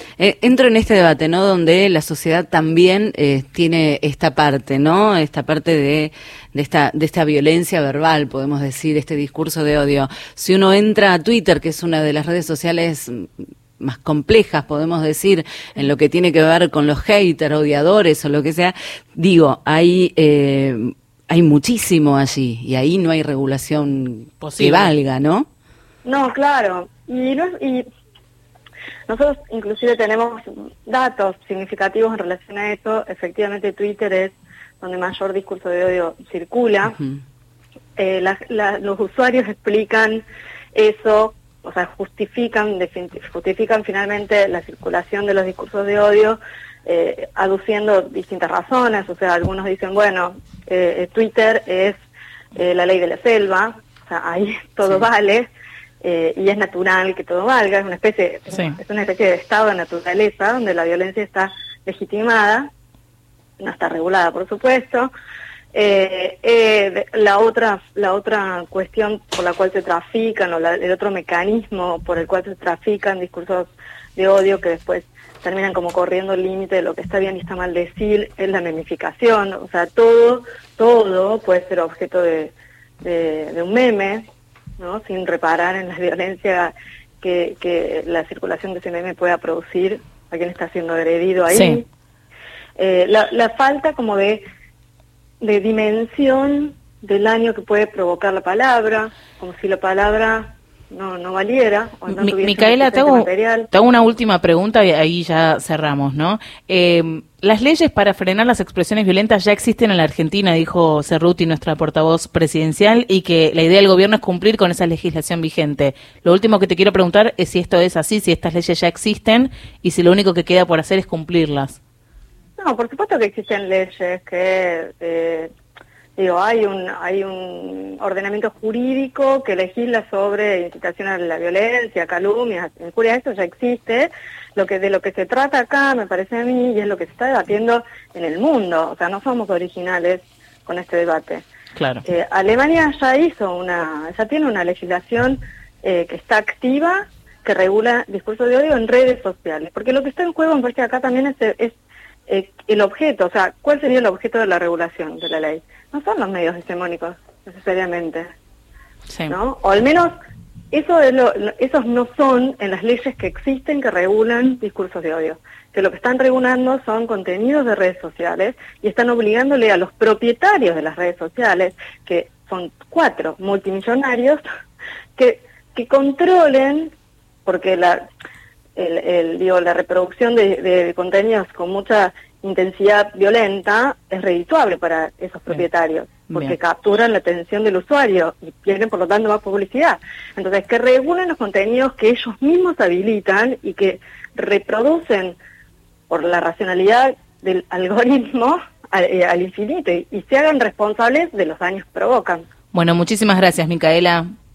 Eh, entro en este debate, ¿no? Donde la sociedad también eh, tiene esta parte, ¿no? Esta parte de, de, esta, de esta violencia verbal, podemos decir, este discurso de odio. Si uno entra a Twitter, que es una de las redes sociales más complejas, podemos decir, en lo que tiene que ver con los haters, odiadores o lo que sea, digo, hay, eh, hay muchísimo allí y ahí no hay regulación que valga, ¿no? No, claro. Y, y nosotros inclusive tenemos datos significativos en relación a eso. Efectivamente, Twitter es donde mayor discurso de odio circula. Eh, los usuarios explican eso o sea, justifican, justifican finalmente la circulación de los discursos de odio eh, aduciendo distintas razones, o sea, algunos dicen, bueno, eh, Twitter es la ley de la selva, o sea, ahí todo vale, y es natural que todo valga, es una especie, es una especie de estado de naturaleza donde la violencia está legitimada, no está regulada por supuesto, eh, eh, la otra la otra cuestión por la cual se trafican o el otro mecanismo por el cual se trafican discursos de odio que después terminan como corriendo el límite de lo que está bien y está mal decir es la memificación. O sea todo todo puede ser objeto de, de, un meme no sin reparar en la violencia que, que la circulación de meme pueda producir a quien está siendo agredido ahí. Eh, la, la falta como de, de dimensión del daño que puede provocar la palabra, como si la palabra no, no valiera. O no Mi- Micaela, te suficiente hago, te hago una última pregunta y ahí ya cerramos, ¿no? Eh, las leyes para frenar las expresiones violentas ya existen en la Argentina, dijo Cerruti, nuestra portavoz presidencial, y que la idea del gobierno es cumplir con esa legislación vigente. Lo último que te quiero preguntar es si esto es así, si estas leyes ya existen y si lo único que queda por hacer es cumplirlas. No, por supuesto que existen leyes que, eh, digo, hay un, hay un ordenamiento jurídico que legisla sobre incitación a la violencia, calumnias, injuria, eso ya existe. Lo que de lo que se trata acá, me parece a mí, y es lo que se está debatiendo en el mundo. O sea, no somos originales con este debate. Claro. Eh, Alemania ya hizo una, ya tiene una legislación eh, que está activa que regula discurso de odio en redes sociales, porque lo que está en juego me parece acá también es, es eh, el objeto, o sea, ¿cuál sería el objeto de la regulación de la ley? No son los medios hegemónicos necesariamente, Sí. ¿no? O al menos eso es lo- lo- esos no son en las leyes que existen que regulan discursos de odio, que lo que están regulando son contenidos de redes sociales y están obligándole a los propietarios de las redes sociales, que son cuatro multimillonarios, que, que controlen, porque la, el, el, digo, la reproducción de, de contenidos con mucha intensidad violenta es redituable para esos propietarios, porque Bien. capturan la atención del usuario y tienen por lo tanto más publicidad. Entonces, que regulen los contenidos que ellos mismos habilitan y que reproducen por la racionalidad del algoritmo al, eh, al infinito y, y se hagan responsables de los daños que provocan. Bueno, muchísimas gracias, Micaela.